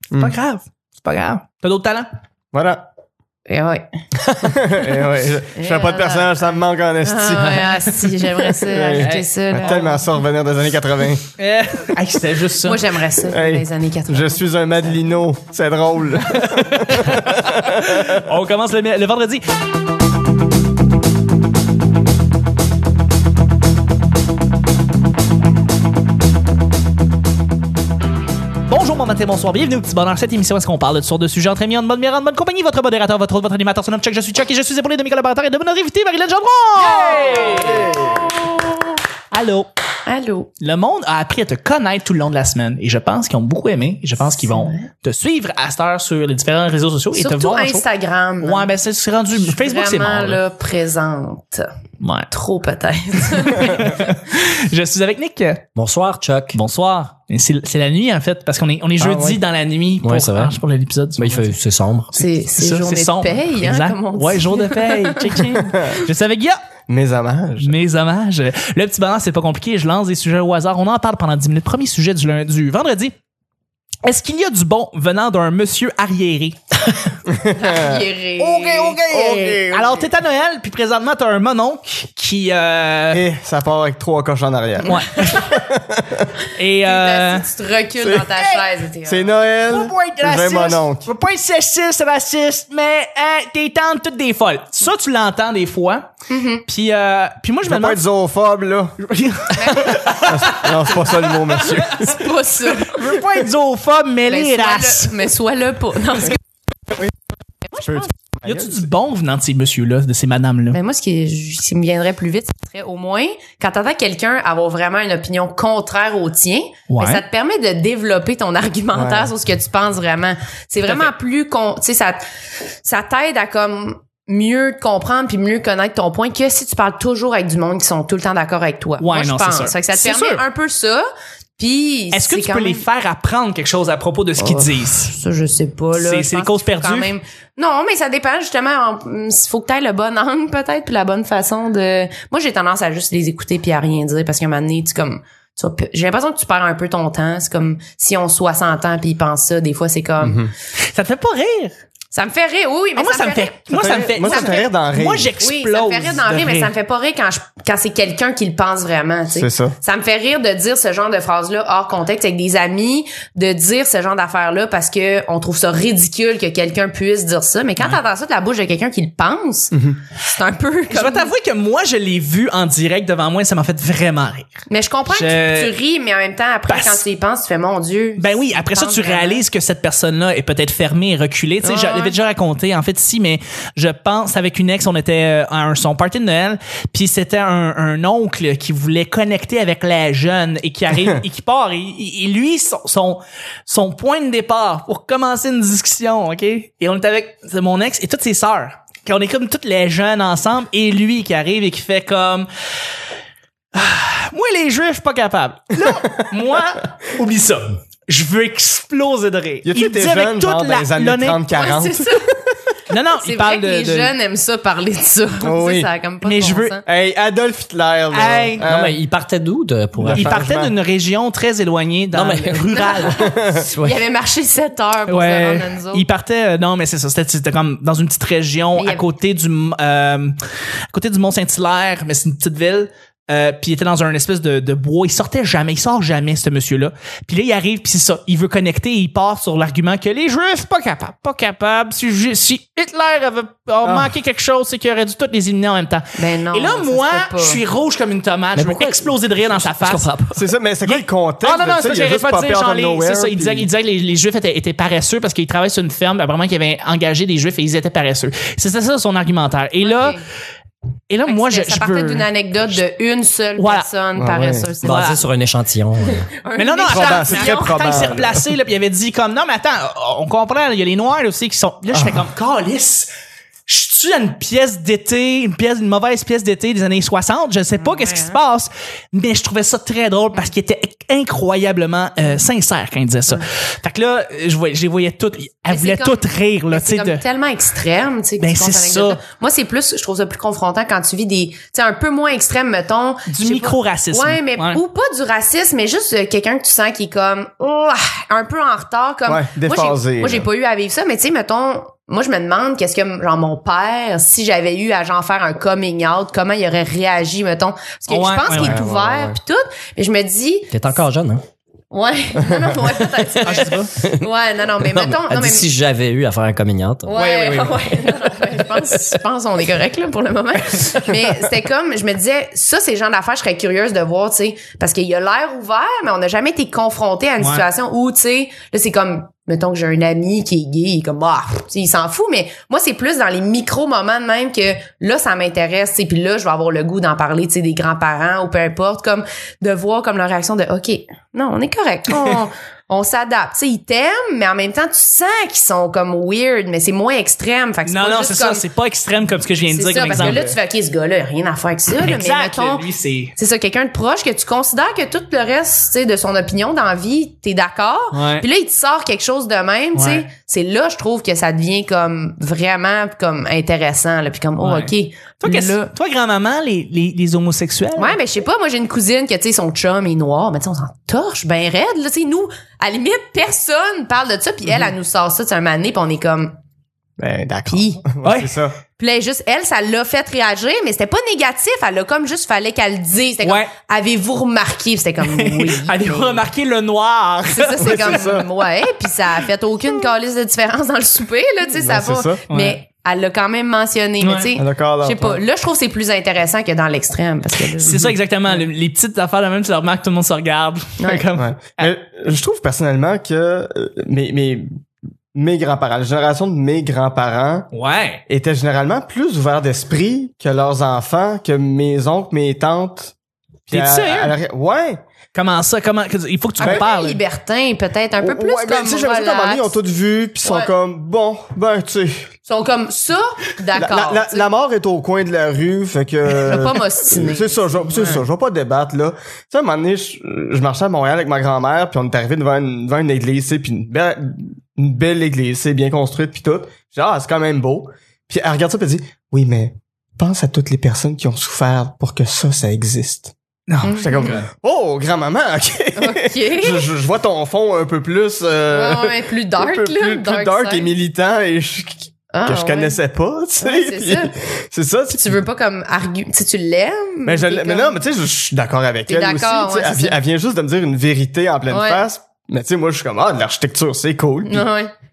C'est pas grave. C'est pas grave. T'as d'autres talents? Voilà. Et ouais. Eh ouais, je, je fais pas de personnage, ça me manque en esti. Ah, ouais, ah, si, j'aimerais ça, Ouais. ajouter ça. J'aimerais là. Tellement ça revenir des années 80. hey, c'était juste ça. Moi, j'aimerais ça, Hey. dans les années 80. Je suis un Madelino, c'est drôle. on commence le, le vendredi. Bonjour, bon matin, bonsoir, bienvenue au Petit Bonheur. Cette émission, est-ce qu'on parle de toutes sortes de sujets entre amis, en bonne bière, en bonne compagnie? Votre modérateur, votre hôte, votre animateur, son nom Chuck, je suis Chuck et je suis épaulé de mes collaborateurs et de mon invité, Marilyn Gendron! Allô? Allô? Le monde a appris à te connaître tout le long de la semaine et je pense qu'ils ont beaucoup aimé. Et je pense qu'ils vont te suivre à cette heure sur les différents réseaux sociaux et te Surtout voir en show. Instagram. Ouais, ben c'est c'est rendu. Je suis Facebook, c'est vraiment, mort. Là. là, présente. Ouais. Trop, peut-être. Je suis avec Nick. Bonsoir, Chuck. Bonsoir. Et C'est c'est la nuit, en fait, parce qu'on est, on est Ah, jeudi ouais. dans la nuit pour, Ouais, c'est vrai. ah, pour l'épisode. du Ben, il vendredi. fait, c'est sombre. C'est, c'est ça, journée de sombre. paye, hein, Exact. comme on dit. Ouais, jour de paye. Check Je suis avec Guilla. Mes hommages. Mes hommages. Le petit bonheur, c'est pas compliqué. Je lance des sujets au hasard. On en parle pendant 10 minutes. Premier sujet du, lundi, du vendredi. Est-ce qu'il y a du bon venant d'un monsieur arriéré? Arriéré. Eh, Alors, t'es à Noël, puis présentement, t'as un mononcle qui... euh, Et ça part avec trois coches en arrière. Ouais. Et... euh, Si tu te recules dans ta chaise, t'es- C'est Noël. veux pas être J'ai raciste. mon oncle. Je veux pas être sexiste, raciste, mais hein, tes tantes toutes des folles. Ça, tu l'entends des fois. Mm-hmm. Puis, euh, puis moi, je Je me veux pas être demande. zoophobe, là. Non, c'est pas ça le mot, monsieur. C'est ah, pas ça. Je veux pas être zoophobe, mais Ben, les races. le, mais sois le pour. Non, c'est- Y a-tu du bon venant de ces messieurs-là, de ces madames-là? Mais Ben, moi, ce qui, je- ce qui me viendrait plus vite, ce serait au moins quand t'entends quelqu'un avoir vraiment une opinion contraire au tien, Ouais. ben, ça te permet de développer ton argumentaire Ouais. sur ce que tu penses vraiment. C'est vraiment plus con, tu sais, ça, ça t'aide à comme mieux te comprendre puis mieux connaître ton point que si tu parles toujours avec du monde qui sont tout le temps d'accord avec toi. Ouais, moi, non, je c'est pense. sûr. Fait que ça te C'est permet sûr. un peu ça. Puis Est-ce que c'est tu quand peux les même- faire apprendre quelque chose à propos de ce Oh. qu'ils disent? Ça, je sais pas, là. C'est- Je c'est pense des causes qu'il faut perdues? Non, mais ça dépend, justement. Il faut que t'aies le bon angle, peut-être, puis la bonne façon de... Moi, j'ai tendance à juste les écouter puis à rien dire, parce qu'à un moment donné, tu comme... tu vas pe- J'ai l'impression que tu perds un peu ton temps. C'est comme si on 60 ans puis ils pensent ça. Des fois, c'est comme... Ça te fait pas rire? Ça me fait rire, oui, Mhm. Ah, mais moi, ça, me fait... rire. Moi, ça me fait. Moi, ça me fait rire d'en rire. Moi, Oui, j'explose. ça me fait rire d'en de rire, mais ça me fait pas rire quand, je, quand c'est quelqu'un qui le pense vraiment. tu sais. C'est ça. Ça me fait rire de dire ce genre de phrase-là hors contexte avec des amis, de dire ce genre d'affaires-là parce que on trouve ça ridicule que quelqu'un puisse dire ça. Mais quand t'entends ça de la bouche de quelqu'un qui le pense, c'est un peu Mhm. Je vais comme- t'avouer que moi, je l'ai vu en direct devant moi et ça m'a fait vraiment rire. Mais je comprends Je- que tu, tu ris, mais en même temps, après, Parce- quand tu y penses, tu fais mon Dieu. Ben oui, après ça, Pense tu vraiment. réalises que cette personne-là est peut-être fermée et reculée. Tu sais, Ouais, j'avais ouais. déjà raconté, en fait, si, mais je pense avec une ex, on était euh, à un, son party de Noël, puis c'était un, un oncle qui voulait connecter avec la jeune et qui arrive et qui part. Et, et- et lui, son, son, son point de départ pour commencer une discussion, OK? Et on est avec c'est mon ex et toutes ses sœurs. Qu'on est comme toutes les jeunes ensemble et lui qui arrive et qui fait comme... Moi, les juifs, pas capable. Là, moi, oublie ça. Je veux exploser de rire. Y a-tu Il été dit avec jeune, toute genre, dans la- les années l'honnête- 30, Ouais, 40? c'est ça. Non, non, C'est il vrai parle que de. les de- jeunes aiment ça parler de ça. Oh oui. Ça, ça a comme pas Mais de je bon veux- sens. Hey, Adolf Hitler, là. Hey. Hein? Non, mais Ah, il partait d'où de, pour Le Il changement. partait d'une région très éloignée, dans Non, mais- le rural. Ouais. Il avait marché 7 heures pour se ouais. rendre à nous autres. Il partait. euh, non, mais c'est ça. C'était, c'était comme dans une petite région Mais il y à avait- côté du euh, à côté du Mont Saint-Hilaire, mais c'est une petite ville. Euh, puis il était dans un espèce de, de bois. Il sortait jamais, il sort jamais, ce monsieur-là. Puis là, il arrive, puis c'est ça. Il veut connecter et il part sur l'argument que les Juifs, pas capables, pas capables. Si, ju- si Hitler avait a Ah. manqué quelque chose, c'est qu'il aurait dû tous les éliminer en même temps. Ben non, et là, ça se moi, fait pas. je suis rouge comme une tomate. je pourquoi- veux exploser de rire dans sa face. comprends pas. C'est ça, mais c'est quoi le contexte? Ah non, non, de c'est ça, Il a j'arrive juste pas de poppé dire. out Genre, of les- nowhere, c'est ça, il puis- disait, il disait que les, les Juifs étaient, étaient paresseux parce qu'ils travaillaient sur une ferme, apparemment qu'ils avaient engagé des Juifs et ils étaient paresseux. C'était ça son argumentaire. Et là, Ok. et là moi, je, ça je partait veux- d'une anecdote de une seule Voilà. personne Ah ouais. paresseuse. C'est Basé voilà. sur un échantillon. euh. Un Mais non, non, échantillon. probable, attends, c'est mais très attends, probable. il s'est replacé, là, puis il avait dit comme, non, mais attends, on comprend, là, il y a les Noirs aussi qui sont, là, je fais Ah. comme, calice! Je suis dans une pièce d'été, une pièce, une mauvaise pièce d'été des années 60, je sais pas qu'est-ce qui hein. se passe, mais je trouvais ça très drôle parce qu'il était incroyablement euh, sincère quand il disait ça. Fait que là, je voyais, je les voyais toutes, elle Mais voulait c'est comme- toutes rire, là, Mais tu c'est sais, comme de... tellement extrême, tu sais. que Ben, tu comptes c'est anecdote. ça. Moi, c'est plus, je trouve ça plus confrontant quand tu vis des, tu sais, un peu moins extrême, mettons. je sais pas. micro-racisme. Ouais, mais Ouais. ou pas du racisme, mais juste euh, quelqu'un que tu sens qui est comme, oh, un peu en retard, comme. Ouais, Moi, j'ai- déphasé, Moi, j'ai là. pas eu à vivre ça, mais tu sais, mettons, moi, je me demande qu'est-ce que, genre, mon père, si j'avais eu à, genre, faire un coming out, comment il aurait réagi, mettons. Parce que Ouais, je pense ouais, qu'il ouais, est ouvert, puis tout. Mais je me dis, T'es encore jeune, hein? ouais, non, non, ouais, peut-être, c'est Ah, vrai. je sais pas. Ouais, non, non, mais Non, mais mettons, elle non, dit mais. si j'avais eu à faire un coming out. Ouais, ouais, non, non, mais je pense, je pense qu'on est correct là pour le moment. Mais c'était comme, je me disais, ça, ces gens d'affaires, je serais curieuse de voir, tu sais, parce qu'il y a l'air ouvert, mais on n'a jamais été confronté à une Ouais. situation où, tu sais, là c'est comme, mettons que j'ai un ami qui est gay, il est comme, bah, tu sais, il s'en fout, mais moi c'est plus dans les micro moments de même que là ça m'intéresse, tu sais, puis là je vais avoir le goût d'en parler, tu sais, des grands-parents ou peu importe, comme de voir comme leur réaction de, ok, non, on est correct, on, on s'adapte. Tu sais, ils t'aiment, mais en même temps, tu sens qu'ils sont comme weird, mais c'est moins extrême. Fait que Non, pas non, juste c'est comme- ça, c'est pas extrême comme ce que je viens de c'est dire ça, comme parce que exemple. là, tu fais, OK, ce gars-là, il a rien à faire avec ça, là, mais Exact, mettons, lui, c'est... c'est ça, quelqu'un de proche que tu considères que tout le reste, tu sais, de son opinion dans la vie, t'es d'accord. Ouais. Puis là, il te sort quelque chose de même, tu Ouais. sais. C'est là, je trouve que ça devient comme vraiment comme intéressant, là, puis comme, oh, Ouais. OK. Toi, qu'est-ce- là- toi, grand-maman, les, les, les homosexuels? Ouais, mais je sais pas, moi j'ai une cousine que tu sais son chum est noir, mais tu sais on s'en torche ben raide là, tu sais nous à la limite personne parle de ça puis elle elle nous sort ça tu sais, un mané puis on est comme Ben, d'accord. pis. Ouais, Ouais. c'est ça. Puis là, juste elle ça l'a fait réagir mais c'était pas négatif, elle a comme juste fallait qu'elle le dise, c'était Ouais. comme avez-vous remarqué, Puis c'était comme oui. Avez-vous remarqué le noir? C'est ça, c'est comme ouais, puis ça a fait aucune calice de différence dans le souper là, tu sais ça Non, Ben, c'est va. ça. Mais elle l'a quand même mentionné, mais Ouais. tu sais D'accord, je sais pas, là je trouve que c'est plus intéressant que dans l'extrême parce que là, C'est ça exactement. Le- les petites affaires de même, tu leur remarques, tout le monde se regarde. Ouais. Comme- Ouais. Mais euh, je trouve personnellement que euh, mes, mes, mes grands-parents, la génération de mes grands-parents Ouais. étaient généralement plus ouverts d'esprit que leurs enfants, que mes oncles, mes tantes. Puis T'es-tu à- sérieux? à leur- Ouais. Comment ça? Comment? Il faut que Ah tu un peu compares. là. libertin peut-être un peu Ouais, plus ben, comme tu sais, j'avais ça qu'à un moment donné, ils ont relax. tout vu, puis ils sont Ouais. comme, bon, ben, tu sais, Ils sont comme ça, la, d'accord. la- la- tu sais. la mort est au coin de la rue, fait que... Je vais pas m'ostiner. C'est ça, je, c'est Ouais. ça, je vais pas débattre, là. Tu sais, à un moment donné, je, je marchais à Montréal avec ma grand-mère, puis on est arrivé devant une, devant une église, tu sais, puis une belle, une belle église, c'est bien construite, puis tout. Je dis, ah, c'est quand même beau. Puis elle regarde ça, puis elle dit, oui, mais pense à toutes les personnes qui ont souffert pour que ça, ça existe. Non, Mm-hmm. j'étais comme, oh, grand-maman, ok. OK. je, je- je vois ton fond un peu plus... euh, Ouais, ouais, plus dark, un peu là. plus, plus dark et side. militant et je- Ah, que je ouais. connaissais pas, tu sais. Ouais, c'est puis- ça. c'est ça. tu- Tu veux pas comme arguer. Tu sais, tu l'aimes. mais, Ben, je, t'es mais comme- non, mais tu sais, je je suis d'accord avec T'es elle aussi. d'accord, tu sais, ouais, elle, c'est vi- ça. elle vient juste de me dire une vérité en pleine Ouais. Ah. face. Mais tu sais, moi, je suis comme, ah, de l'architecture, c'est cool. Puis- Ouais, ouais.